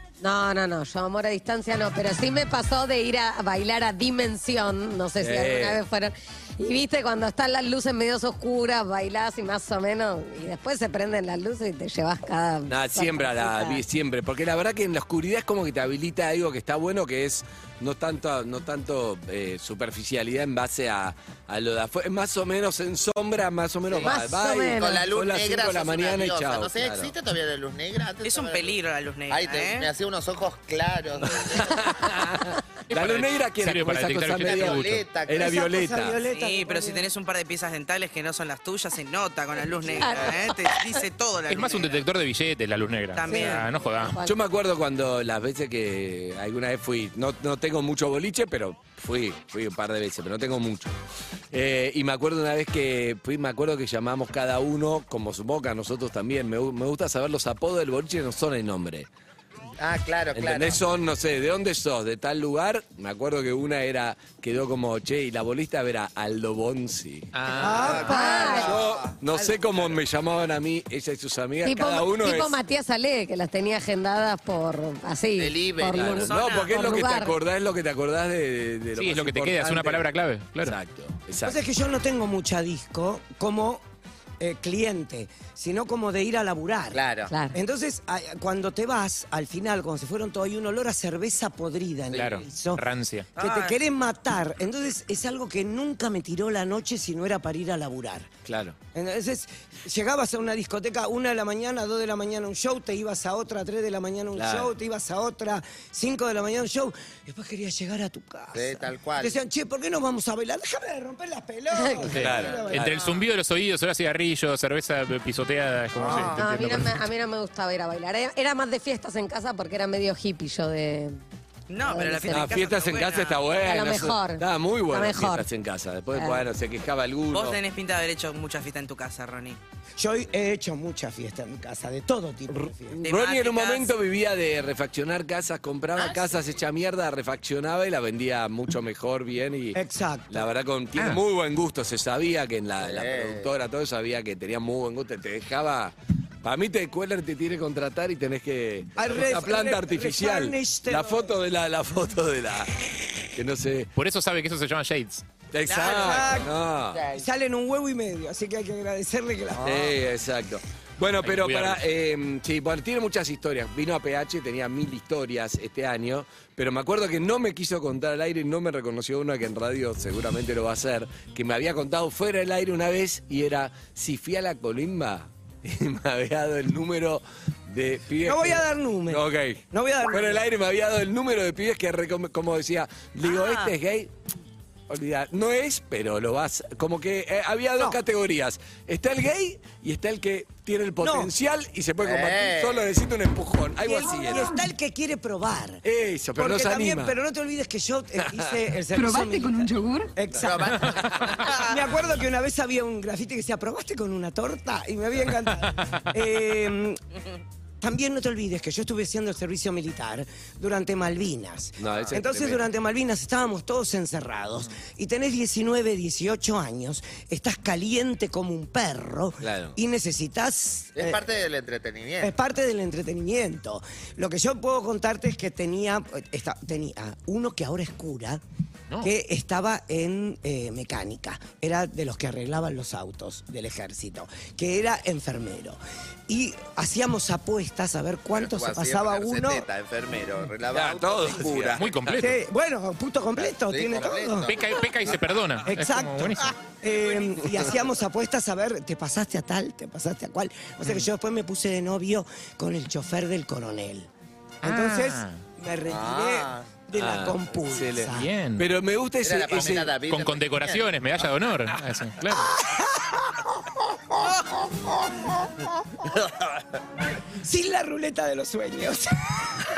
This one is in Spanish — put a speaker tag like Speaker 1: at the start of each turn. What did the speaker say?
Speaker 1: No, no, no, yo amor a distancia no, pero sí me pasó de ir a bailar a Dimensión, no sé si
Speaker 2: Sí.
Speaker 1: alguna vez fueron. Y viste, cuando están las luces medio oscuras, bailás y más o menos, y después se prenden las luces y te llevas cada...
Speaker 2: Nada, siempre a la vi-
Speaker 1: sorpresita.
Speaker 2: siempre, porque la verdad que en la oscuridad es como que te habilita algo que está bueno, que es no tanto, no tanto eh, superficialidad en base a, a lo de afuera, más o menos en sombra, más o menos
Speaker 1: Sí.
Speaker 2: va-
Speaker 1: Más
Speaker 2: va
Speaker 1: o
Speaker 2: y-
Speaker 1: menos.
Speaker 3: Con la luz
Speaker 2: son las
Speaker 3: negra
Speaker 2: cinco de la
Speaker 3: sos una
Speaker 2: mañana y
Speaker 3: diosa.
Speaker 2: chao.
Speaker 3: No sé,
Speaker 2: claro.
Speaker 3: ¿existe todavía la luz negra? Antes
Speaker 4: Es un
Speaker 3: estaba la
Speaker 4: peligro la luz negra.
Speaker 3: Ay, te-
Speaker 4: ¿eh?
Speaker 3: me hacía unos ojos claros.
Speaker 2: La luz negra que era
Speaker 5: Sirve
Speaker 2: como
Speaker 5: para
Speaker 2: esa
Speaker 5: detectar
Speaker 2: cosa
Speaker 5: gente
Speaker 2: medio-
Speaker 5: de
Speaker 3: mucho. Violeta,
Speaker 2: Era
Speaker 3: esa
Speaker 6: Esa cosa
Speaker 2: violeta.
Speaker 6: violeta
Speaker 4: Sí,
Speaker 6: que
Speaker 4: pero si
Speaker 6: ponía.
Speaker 4: tenés un par de piezas dentales que no son las tuyas, se nota con la luz negra. ¿eh? Te dice todo la
Speaker 5: Es
Speaker 4: luz
Speaker 5: más un
Speaker 4: negra.
Speaker 5: detector de billetes, la luz negra.
Speaker 4: También.
Speaker 5: O sea, no jodamos.
Speaker 2: Yo me acuerdo cuando las veces que alguna vez fui, no, no tengo mucho boliche, pero fui, fui un par de veces, pero no tengo mucho. Eh, y me acuerdo una vez que fui, me acuerdo que llamamos cada uno, como supongo que a nosotros también, me, gu- me gusta saber los apodos del boliche, no son el nombre.
Speaker 3: Ah, claro, claro.
Speaker 2: ¿Entendés? Son, no sé, ¿de dónde sos? ¿De tal lugar? Me acuerdo que una era, quedó como, che, y la bolista era Aldo Bonzi. Yo no sé cómo me llamaban a mí, ella y sus amigas,
Speaker 1: Tipo,
Speaker 2: cada uno
Speaker 1: tipo
Speaker 2: es...
Speaker 1: Matías Ale, que las tenía agendadas por así.
Speaker 3: Delivery.
Speaker 1: por lu-
Speaker 2: Ah, No, porque es
Speaker 1: por
Speaker 2: lo que te
Speaker 1: lugar.
Speaker 2: acordás, es lo que te acordás de, de- de lo
Speaker 5: Sí, es
Speaker 2: más
Speaker 5: lo que te queda, es una
Speaker 2: importante.
Speaker 5: palabra clave. Claro.
Speaker 2: Exacto,
Speaker 6: Pasa
Speaker 2: exacto.
Speaker 6: es que yo no tengo mucha disco como eh, cliente, sino como de ir a laburar.
Speaker 3: Claro.
Speaker 1: Claro.
Speaker 6: Entonces, a- cuando te vas, al final, cuando se fueron todos, hay un olor a cerveza podrida en
Speaker 5: Claro.
Speaker 6: el piso.
Speaker 5: Rancia.
Speaker 2: Ah,
Speaker 6: Que te querés matar. Entonces, es algo que nunca me tiró la noche si no era para ir a laburar.
Speaker 2: Claro.
Speaker 6: Entonces, llegabas a una discoteca, una de la mañana, dos de la mañana un show, te ibas a otra, tres de la mañana un
Speaker 2: Claro.
Speaker 6: show, te ibas a otra, cinco de la mañana un show. Después querías llegar a tu casa.
Speaker 3: Sí, tal cual.
Speaker 6: Decían, che, ¿por qué no vamos a bailar? Déjame de romper las pelotas.
Speaker 2: Claro.
Speaker 5: Entre el zumbido de los oídos, ahora cigarrillo, cerveza pisoteada, es como
Speaker 2: Ah,
Speaker 5: sí, te
Speaker 1: No, a, mí
Speaker 5: entiendo
Speaker 1: no me, a mí no me gustaba ir a bailar. Era- Era más de fiestas en casa porque era medio hippie yo de...
Speaker 4: No, pero la fiesta
Speaker 2: Las
Speaker 4: en casa
Speaker 2: Ah, fiestas
Speaker 4: está
Speaker 2: en casa
Speaker 4: buena.
Speaker 2: está buena.
Speaker 1: Era lo
Speaker 2: eso-
Speaker 1: mejor.
Speaker 2: Estaba muy
Speaker 1: Lo
Speaker 2: bueno las
Speaker 1: mejor.
Speaker 2: fiestas en casa. Después,
Speaker 1: Claro.
Speaker 2: bueno, se quejaba alguno.
Speaker 4: Vos tenés pinta de haber hecho mucha fiesta en tu casa, Ronnie.
Speaker 6: Yo he hecho muchas fiestas en mi casa, de todo tipo de fiestas.
Speaker 2: Ronnie en un
Speaker 4: temáticas.
Speaker 2: momento vivía de refaccionar casas, compraba casas hecha mierda, refaccionaba y la vendía mucho mejor, bien y...
Speaker 6: Exacto.
Speaker 2: La verdad, con, tiene
Speaker 5: Ah.
Speaker 2: muy buen gusto. Se sabía que en la, la
Speaker 3: Sí.
Speaker 2: productora, todo sabía que tenía muy buen gusto. Te dejaba. Para mí, te Queller te tiene que contratar y tenés que.
Speaker 6: Al
Speaker 2: la
Speaker 6: ref-
Speaker 2: planta
Speaker 6: ref-
Speaker 2: artificial.
Speaker 6: refurnish te
Speaker 2: La
Speaker 6: lo-
Speaker 2: foto de la. La foto de la. que no se...
Speaker 5: Por eso sabe que eso se llama Shades.
Speaker 2: Exacto. no.
Speaker 6: Y Salen un huevo y medio, así que hay que agradecerle que la
Speaker 2: Sí, exacto. Bueno,
Speaker 6: Ah. Hay que
Speaker 2: pero para.
Speaker 6: cuidarlos.
Speaker 2: eh, sí, bueno, tiene muchas historias. Vino a PH, tenía mil historias este año, pero me acuerdo que no me quiso contar al aire, no me reconoció una que en radio seguramente lo va a hacer, que me había contado fuera del aire una vez y era: si fui a la colimba y me había dado el número de pibes.
Speaker 6: No voy
Speaker 2: que-
Speaker 6: a dar número.
Speaker 2: Ok.
Speaker 6: No voy a dar
Speaker 2: Fuera del
Speaker 6: número.
Speaker 2: aire me había dado el número de pibes que, recom- como decía, digo,
Speaker 6: Ah.
Speaker 2: este es gay. Olvidar. No es, pero lo vas. Como que eh, había dos categorías. Está el gay y está el que tiene el potencial y se puede compartir.
Speaker 6: Eh.
Speaker 2: Solo necesita un empujón. Algo así
Speaker 6: y
Speaker 2: era.
Speaker 6: está el que quiere probar.
Speaker 2: Eso, pero no
Speaker 6: Porque
Speaker 2: se
Speaker 6: también,
Speaker 2: anima.
Speaker 6: pero no te olvides que yo eh, hice el servicio.
Speaker 7: ¿Probaste
Speaker 6: militar.
Speaker 7: con un yogur?
Speaker 6: Exacto. me acuerdo que una vez había un grafite que decía, ¿probaste con una torta? Y me había encantado. Eh, también no te olvides que yo estuve haciendo el servicio militar durante Malvinas.
Speaker 2: No, ese es
Speaker 6: Entonces
Speaker 2: tremendo.
Speaker 6: durante Malvinas estábamos todos encerrados y tenés 19, 18 años, estás caliente como un perro
Speaker 3: Claro.
Speaker 6: y necesitas...
Speaker 3: Es
Speaker 6: eh,
Speaker 3: parte del entretenimiento.
Speaker 6: es parte del entretenimiento. Lo que yo puedo contarte es que tenía, esta- tenía uno que ahora es cura, que estaba en eh, mecánica. Era de los que arreglaban los autos del ejército, que era enfermero. Y hacíamos apuestas a ver cuánto se
Speaker 3: Hacía
Speaker 6: pasaba
Speaker 3: ponerse
Speaker 6: uno.
Speaker 3: teta, enfermero, arreglaba autos y
Speaker 2: todos,
Speaker 3: cura.
Speaker 5: Muy completo.
Speaker 6: Sí, bueno, punto completo,
Speaker 3: Sí,
Speaker 6: tiene
Speaker 3: completo.
Speaker 6: todo.
Speaker 5: Peca, peca y se
Speaker 6: Ah,
Speaker 5: perdona. Es como
Speaker 6: Exacto.
Speaker 5: Ah, buenísimo.
Speaker 2: Ah.
Speaker 6: Eh, y hacíamos apuestas a ver, te pasaste a tal, te pasaste a cual. O sea que yo después me puse de novio con el chofer del coronel. Entonces
Speaker 2: Ah.
Speaker 6: me retiré
Speaker 2: Ah.
Speaker 6: de la
Speaker 2: Ah,
Speaker 6: compulsa.
Speaker 2: excelente.
Speaker 5: Bien.
Speaker 2: Pero me gusta ese. ese-
Speaker 5: con condecoraciones, medalla de honor. Eso, claro.
Speaker 6: Sin la ruleta de los sueños.